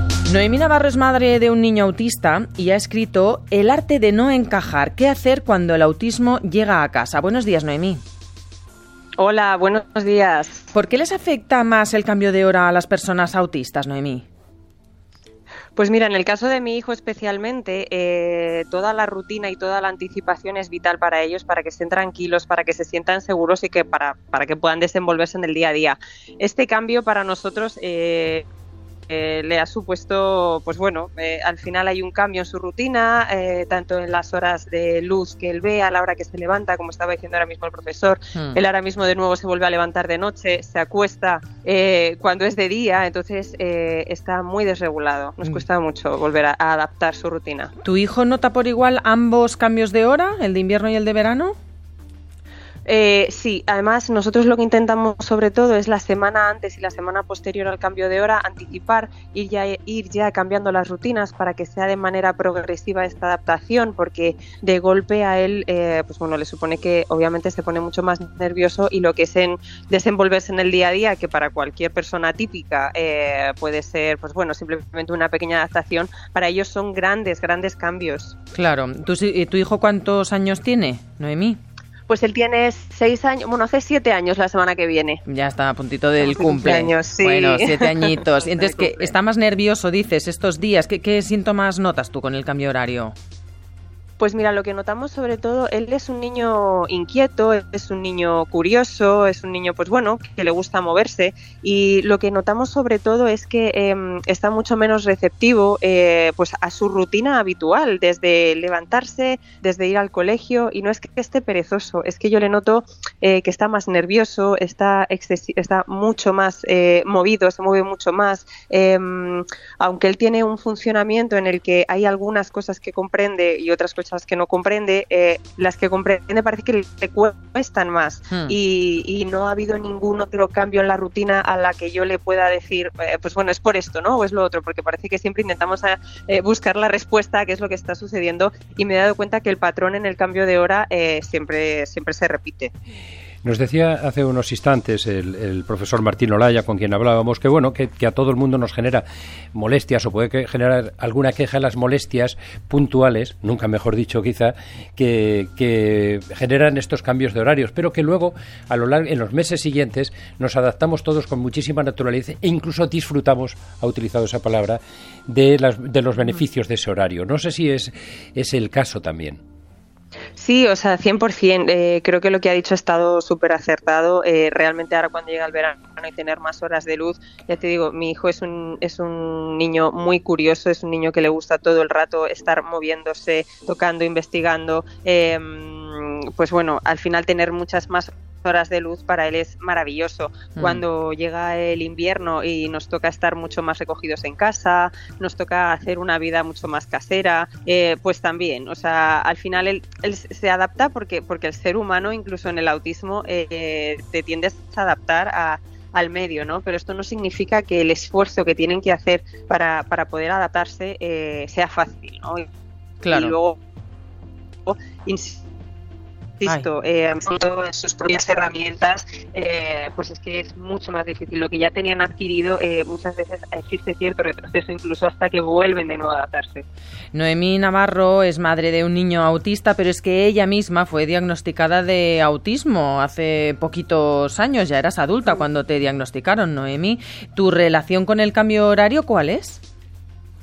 Noemí Navarro es madre de un niño autista y ha escrito El arte de no encajar. ¿Qué hacer cuando el autismo llega a casa? Buenos días, Noemí. Hola, buenos días. ¿Por qué les afecta más el cambio de hora a las personas autistas, Noemí? Pues mira, en el caso de mi hijo especialmente, eh, toda la rutina y toda la anticipación es vital para ellos, para que estén tranquilos, para que se sientan seguros y que para, para que puedan desenvolverse en el día a día. Este cambio para nosotros eh, eh, le ha supuesto, pues bueno, eh, al final hay un cambio en su rutina, eh, tanto en las horas de luz que él ve a la hora que se levanta, como estaba diciendo ahora mismo el profesor, hmm. él ahora mismo de nuevo se vuelve a levantar de noche, se acuesta cuando es de día, entonces está muy desregulado. Nos hmm. cuesta mucho volver a adaptar su rutina. ¿Tu hijo nota por igual ambos cambios de hora, el de invierno y el de verano? Eh, sí, además nosotros lo que intentamos sobre todo es la semana antes y la semana posterior al cambio de hora anticipar, ir ya, ir ya cambiando las rutinas para que sea de manera progresiva esta adaptación, porque de golpe a él, eh, pues bueno, le supone que obviamente se pone mucho más nervioso y lo que es en desenvolverse en el día a día, que para cualquier persona típica eh, puede ser, pues bueno, simplemente una pequeña adaptación, para ellos son grandes, grandes cambios. Claro. ¿Tu, tu hijo cuántos años tiene, Noemí? Pues él tiene seis años, bueno, hace siete años la semana que viene. Ya está a puntito del cumpleaños, sí. Bueno, siete añitos. Entonces, que está más nervioso, dices, estos días. ¿Qué, ¿Qué síntomas notas tú con el cambio horario? Pues mira, lo que notamos sobre todo, él es un niño inquieto, es un niño curioso, es un niño, pues bueno, que le gusta moverse. Y lo que notamos sobre todo es que em, está mucho menos receptivo eh, pues a su rutina habitual, desde levantarse, desde ir al colegio. Y no es que esté perezoso, es que yo le noto eh, que está más nervioso, está, está mucho más eh, movido, se mueve mucho más, em, aunque él tiene un funcionamiento en el que hay algunas cosas que comprende y otras cosas que no comprende, eh, las que comprende parece que le cuestan más hmm. y, no ha habido ningún otro cambio en la rutina a la que yo le pueda decir, eh, pues bueno, es por esto, ¿no? O es lo otro, porque parece que siempre intentamos eh, buscar la respuesta a qué es lo que está sucediendo y me he dado cuenta que el patrón en el cambio de hora siempre, siempre se repite. Nos decía hace unos instantes el, profesor Martín Olaya, con quien hablábamos, que bueno, que, a todo el mundo nos genera molestias o puede generar alguna queja las molestias puntuales, nunca mejor dicho quizá, que, generan estos cambios de horarios, pero que luego a lo largo, en los meses siguientes nos adaptamos todos con muchísima naturaleza e incluso disfrutamos, ha utilizado esa palabra, de, de los beneficios de ese horario. No sé si es el caso también. Sí, o sea, 100%. Eh, creo que lo que ha dicho ha estado súper acertado. Eh, realmente ahora cuando llega el verano y tener más horas de luz, ya te digo, mi hijo es un, es un niño muy curioso, es un niño que le gusta todo el rato estar moviéndose, tocando, investigando. Em, pues bueno, al final tener muchas más horas de luz para él es maravilloso. Mm. Cuando llega el invierno y nos toca estar mucho más recogidos en casa, nos toca hacer una vida mucho más casera, eh, pues también, o sea, al final él, se adapta porque, porque el ser humano, incluso en el autismo, eh, te tiendes a adaptar a, al medio, ¿no? Pero esto no significa que el esfuerzo que tienen que hacer para, para poder adaptarse eh, sea fácil, ¿no? Claro. Y luego, visto eh, en sus propias herramientas, eh, pues es que es mucho más difícil. Lo que ya tenían adquirido, eh, muchas veces existe cierto retroceso, incluso hasta que vuelven de nuevo a adaptarse. Noemí Navarro es madre de un niño autista, pero es que ella misma fue diagnosticada de autismo hace poquitos años. Ya eras adulta cuando te diagnosticaron, Noemí. ¿Tu relación con el cambio horario cuál es?